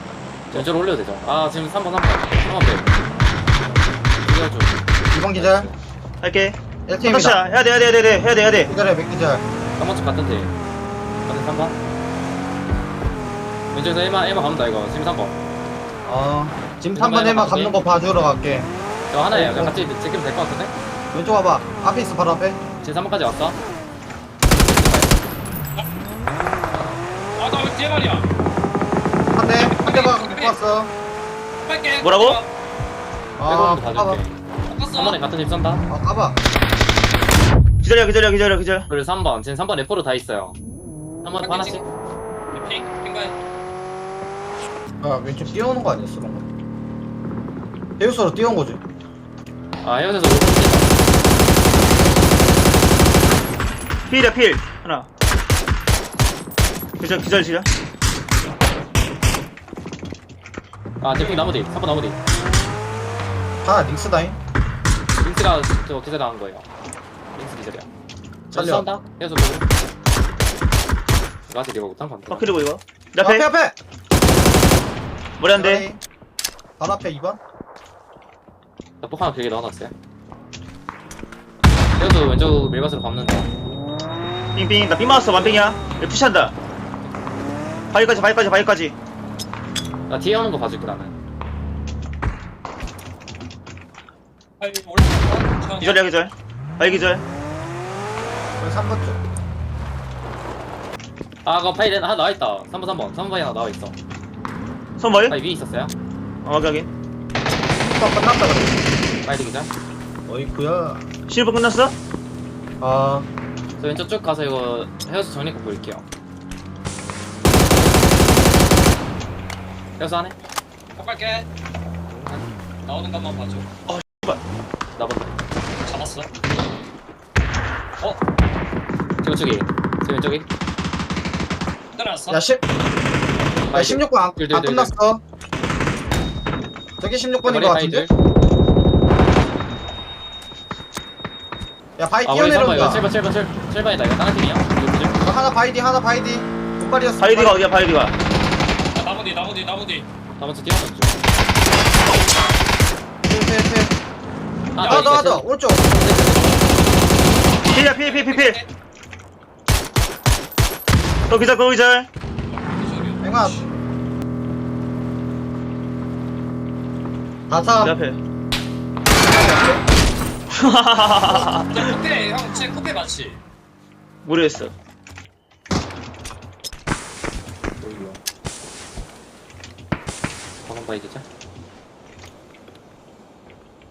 왼쪽으로 올려도 되죠. 아, 지금 3번, 3번. 3번 배. 좀. 2번 기절. 할게. 1팀입니다. 컨터치야 해야 돼 해야 돼 해야 돼 해야 돼 해야 돼. 기절해, 몇 기절. 3번쯤 같은데 같은 3번 왼쪽에서 1만 1만 가면 다 이거. 지금 3번 어 지금 이거 3번 봐야 에만 돼. 감는 거 봐주러 갈게. 저 하나예요. 어, 그냥 어. 같이 지키면 될 것 같은데? 왼쪽 와봐. 앞에 있어 바로 앞에. 지금 3번까지 왔어. 아나 왜 뒤에 말이야? 한대한 대만 못 봤어. 빨게 뭐라고? 아 백원도 까봐 봐 줄게 바꿨어. 3번에 같은 집 쏜다. 아 까봐. 기다려 기다려 기다려 기다려. 그리고 3번. 지금 3번 F로 다 있어요. 3번 하나씩. 핑? 핑가에. 아 왼쪽 뛰어오는 거 아니었어 방금? 해우소로 뛰어온 거지. 아 헤어져서 5번 뛴다 필이야 필. 하나. 기절 기절 기절. 아 제핑 나무 뒤. 3번 나무 뒤. 하나 닉스다잉 링스가 저 기절 당한 거예요. 링스 기절이야. 저 살려. 보고. 이거 아직 이거 못한 건데 어 그리고 이거. 내 앞에 앞에. 앞에! 머리 한대 바로 앞에 2번? 나폭 하나 길게 넣어놨어요. 헤어져 왼쪽 밀밭으로 감는다. 빙빙. 나빙 맞았어 완빙이야. 얘 푸시한다. 바위까지 바위까지 바위까지. 나 뒤에 오는 거 봐줄게 나는 기절이야 기절. 바위 기절. 여기 3번 쪽. 아 그거 파일 하나 나와 있다. 3번 3번. 3번 파일 하나 나와 있어. 손머리? 파일 위에 있었어요? 어 여기 또 끝났다 그래 파일 기절? 어이쿠야 실버 끝났어? 아. 저 왼쪽 쭉 가서 이거 헤어스 정리해 볼게요. 헤어스 안해? 바꿀게. 나오는 것만 봐줘. 나본다 잡았어 저 왼쪽이 저 왼쪽이 때려놨어? 야, 10, 야 파일 16번 안, 둘, 둘, 안 둘, 끝났어. 저게 16번인 머리 거 파이들 같은데? 야 바이 아 머리 3번 이거 뛰어내려온다. 7번 7번 7, 7번이다. 이거 다른 팀이야? 이거? 이거 하나 바이디 하나 바이디 분발이었어. 바위디가 어디야 바위디가 아, 나무 뒤 나무 뒤 나무 뒤 나머지 아, 하나 더 하나 더 오른쪽. 필이야 필필필필 거 기절 거 기절 맹아 다사 내 앞에. 야 쿠페 형제 쿠페 맞지? 모르겠어. 방금 봐야 되죠?